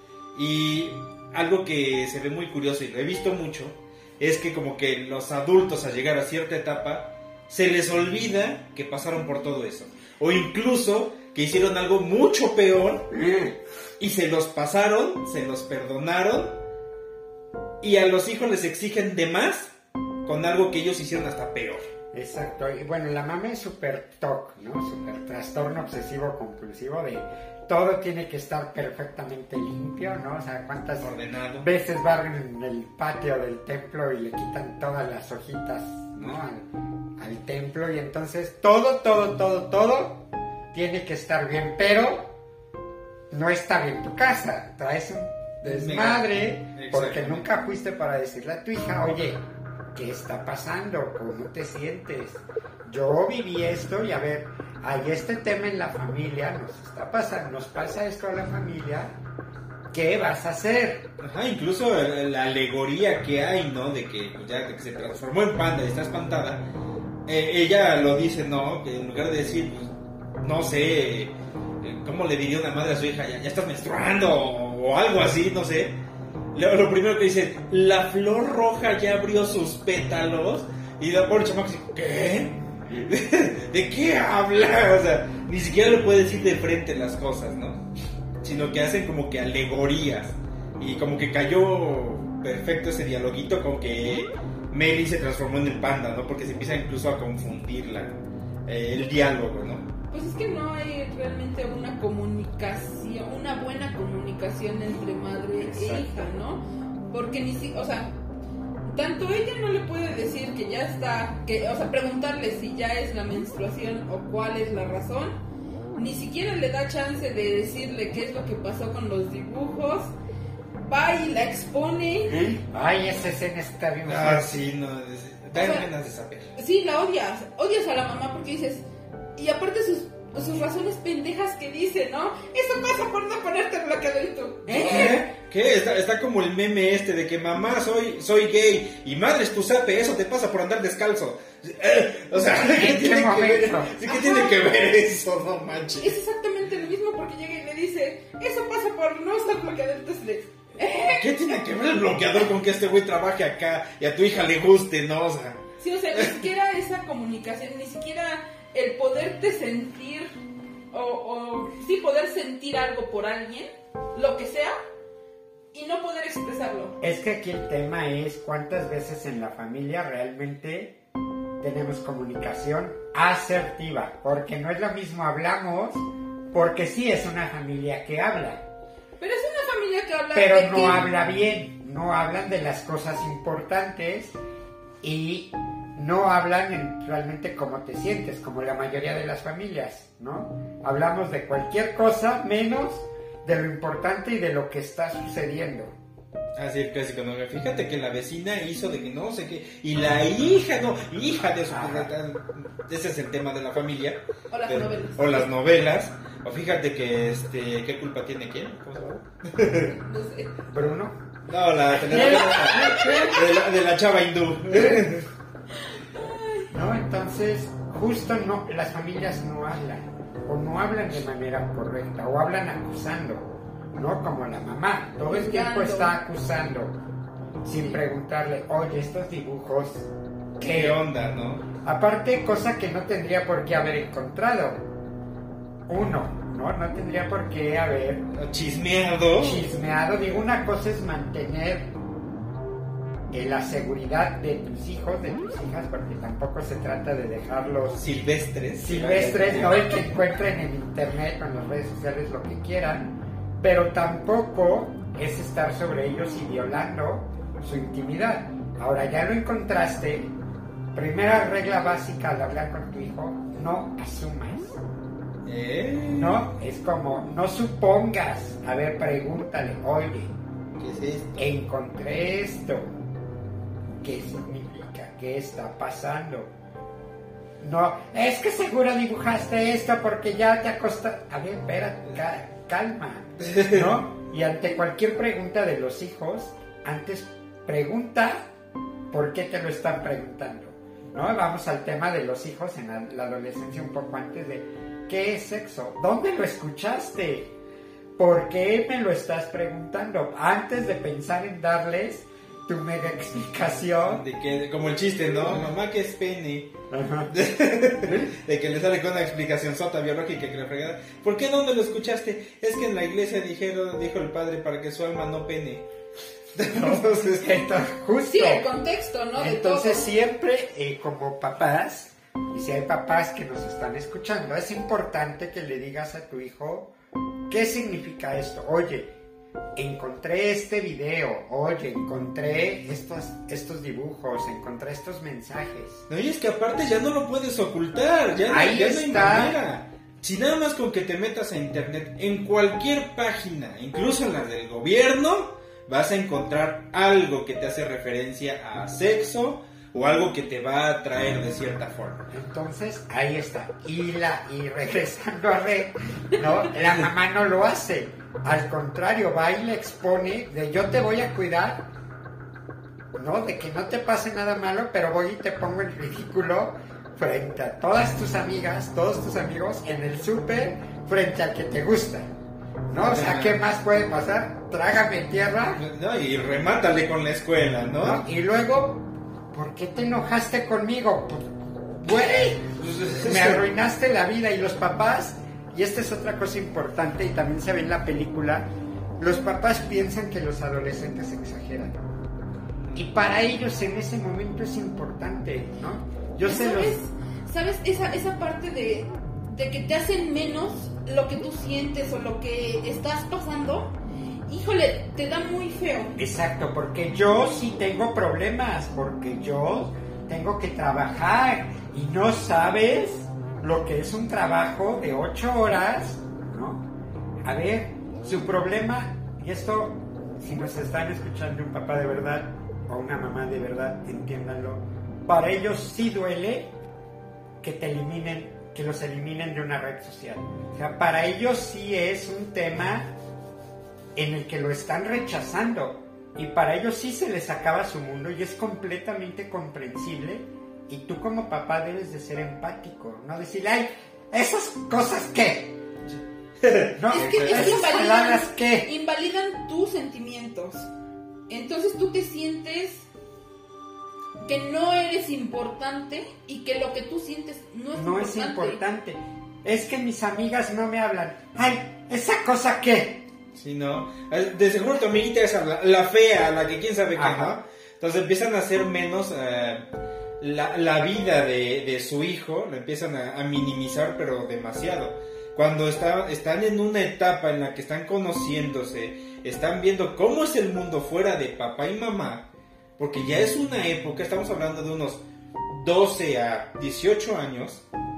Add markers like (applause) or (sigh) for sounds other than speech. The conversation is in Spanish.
Y algo que se ve muy curioso y lo he visto mucho, es que como que los adultos al llegar a cierta etapa, se les olvida que pasaron por todo eso. O incluso que hicieron algo mucho peor y se los pasaron, se los perdonaron y a los hijos les exigen de más con algo que ellos hicieron hasta peor. Exacto, y bueno, la mamá es súper TOC, ¿no? Súper trastorno obsesivo compulsivo de todo tiene que estar perfectamente limpio, ¿no? O sea, cuántas Ordenado. veces barren el patio del templo y le quitan todas las hojitas, ¿no? Al, al templo y entonces todo, todo, todo, todo tiene que estar bien, pero no está bien tu casa, traes un desmadre Mega- porque nunca fuiste para decirle a tu hija, oye, ¿qué está pasando? ¿Cómo te sientes? Yo viví esto y a ver, hay este tema en la familia, nos está pasando, nos pasa esto a la familia, ¿qué vas a hacer? Ajá, incluso la alegoría que hay, ¿no? De que ya que se transformó en panda y está espantada. eh, ella lo dice, ¿no? Que en lugar de decir, pues, no sé, eh, ¿cómo le diría una madre a su hija? Ya, ya estás menstruando o algo así, no sé. Lo, lo primero que dice, la flor roja ya abrió sus pétalos. Y la pobre chamaca dice, ¿qué? (laughs) ¿De qué habla? O sea, ni siquiera le puede decir de frente las cosas, ¿no? Sino que hacen como que alegorías. Y como que cayó perfecto ese dialoguito con que Meli se transformó en el panda, ¿no? Porque se empieza incluso a confundirla. eh, el diálogo, ¿no? Pues es que no hay realmente una comunicación, una buena comunicación entre madre Exacto. e hija, ¿no? Porque ni si, o sea, tanto ella no le puede decir que ya está, que, o sea, preguntarle si ya es la menstruación o cuál es la razón, ni siquiera le da chance de decirle qué es lo que pasó con los dibujos, va y la expone, Ay, esa escena está bien Ah, sí, no. sea, ganas de saber. Sí, la odias. Odias a la mamá porque dices. Y aparte sus, sus razones pendejas que dice, ¿no? Eso pasa por no ponerte bloqueador y tú. ¿Eh? ¿Qué? ¿Qué? Está, está como el meme este de que mamá soy soy gay y madre es tu sape, eso te pasa por andar descalzo. Eh, o sea, ¿qué ¿En qué tiene, que ver, sí, ¿qué tiene que ver eso? No manches. Es exactamente lo mismo porque llega y le dice, eso pasa por no usar bloqueador. Entonces le, ¿Qué tiene que ver el bloqueador con que este güey trabaje acá y a tu hija le guste, no? O sea, Sí, o sea, ni siquiera esa comunicación, ni siquiera el poderte sentir o, o sí poder sentir algo por alguien, lo que sea, y no poder expresarlo. Es que aquí el tema es cuántas veces en la familia realmente tenemos comunicación asertiva, porque no es lo mismo hablamos, porque sí es una familia que habla, Pero es una familia que habla pero de no que- habla bien, no hablan de las cosas importantes y no hablan en realmente cómo te sientes, como la mayoría de las familias, ¿no? Hablamos de cualquier cosa menos de lo importante y de lo que está sucediendo. así el clásico, ¿no? Fíjate que la vecina hizo de que no sé qué, y la hija, no, hija de su... Ese es el tema de la familia. O las Pero- novelas. O las novelas. O fíjate que, este, ¿qué culpa tiene quién? ¿Cómo se llama? No sé. Bruno, No, la de la, de la chava hindú. (laughs) ¿no? Entonces, justo no, las familias no hablan, o no hablan de manera correcta, o hablan acusando, ¿no? Como la mamá, todo el tiempo está acusando, sin preguntarle, oye, estos dibujos, ¿Qué ¿qué onda, no? Aparte, cosa que no tendría por qué haber encontrado. Uno, ¿no? No tendría por qué haber Chismeado. chismeado. Digo, una cosa es mantener eh, la seguridad de tus hijos, de tus hijas, porque tampoco se trata de dejarlos Silvestres. silvestres, ¿no? Y que encuentren en internet o en las redes sociales lo que quieran, pero tampoco es estar sobre ellos y violando su intimidad. Ahora ya lo encontraste, primera regla básica al hablar con tu hijo, no asumas, ¿Eh? ¿no? Es como, no supongas, a ver, pregúntale, oye, ¿Qué es esto? encontré esto, ¿qué significa? ¿Qué está pasando? No, es que seguro dibujaste esto porque ya te acostaste. A ver, espérate, ca- calma, ¿no? (laughs) Y ante cualquier pregunta de los hijos, antes pregunta por qué te lo están preguntando, ¿no? Vamos al tema de los hijos en la, la adolescencia un poco antes de ¿qué es sexo? ¿Dónde lo escuchaste? ¿Por qué me lo estás preguntando? Antes de pensar en darles tu mega explicación. De que, como el chiste, ¿no? Mamá, que es pene? Ajá. (laughs) de que le sale con una explicación sota biológica que le fregada. ¿Por qué dónde lo escuchaste? Es que en la iglesia dijeron, dijo el padre, para que su alma no pene. (laughs) Entonces, (laughs) Entonces, justo. Sí, el contexto, ¿no? Entonces todo. siempre eh, como papás, y si hay papás que nos están escuchando, es importante que le digas a tu hijo qué significa esto. Oye, encontré este video, oye, encontré estos, estos dibujos, encontré estos mensajes. no, y es que aparte ya no lo puedes ocultar, ya, Ahí ya no hay está. manera. Si nada más con que te metas a internet, en cualquier página, incluso en la del gobierno, vas a encontrar algo que te hace referencia a sexo o algo que te va a atraer de cierta forma. Entonces, ahí está. Y, la, y regresando a Red, ¿no? La mamá no lo hace. Al contrario, va y le expone de yo te voy a cuidar, ¿no? De que no te pase nada malo, pero voy y te pongo en ridículo frente a todas tus amigas, todos tus amigos en el súper, frente al que te gusta. ¿No? O sea, ¿qué más puede pasar? Trágame tierra, No, y remátale con la escuela, ¿no? ¿no? Y luego, ¿por qué te enojaste conmigo? Pues, Güey, Pues, me arruinaste la vida y los papás, y esta es otra cosa importante y también se ve en la película, los papás piensan que los adolescentes exageran. Y para ellos en ese momento es importante, ¿no? Yo los... ¿Sabes? ¿Sabes? Esa, esa parte de, de que te hacen menos lo que tú sientes o lo que estás pasando, híjole, te da muy feo. Exacto, porque yo sí tengo problemas, porque yo tengo que trabajar y no sabes lo que es un trabajo de ocho horas, ¿no? A ver, su problema, y esto, si nos están escuchando un papá de verdad o una mamá de verdad, entiéndanlo, para ellos sí duele que te eliminen, que los eliminen de una red social. O sea, para ellos sí es un tema en el que lo están rechazando y para ellos sí se les acaba su mundo y es completamente comprensible y tú como papá debes de ser empático, no decir, ay, esas cosas qué, (laughs) No, es que, es que esas invalidan, palabras qué? invalidan tus sentimientos. Entonces tú te sientes que no eres importante y que lo que tú sientes no es No importante. es importante. Es que mis amigas no me hablan. Ay, ¿esa cosa qué? Sí, ¿no? Eh, De seguro tu amiguita es la, la fea, la que quién sabe qué. ¿no? Entonces empiezan a hacer menos eh, la, la vida de, de su hijo, la empiezan a, minimizar, pero demasiado. Cuando está, están en una etapa en la que están conociéndose, están viendo cómo es el mundo fuera de papá y mamá, porque ya es una época, estamos hablando de unos 12 a 18 años,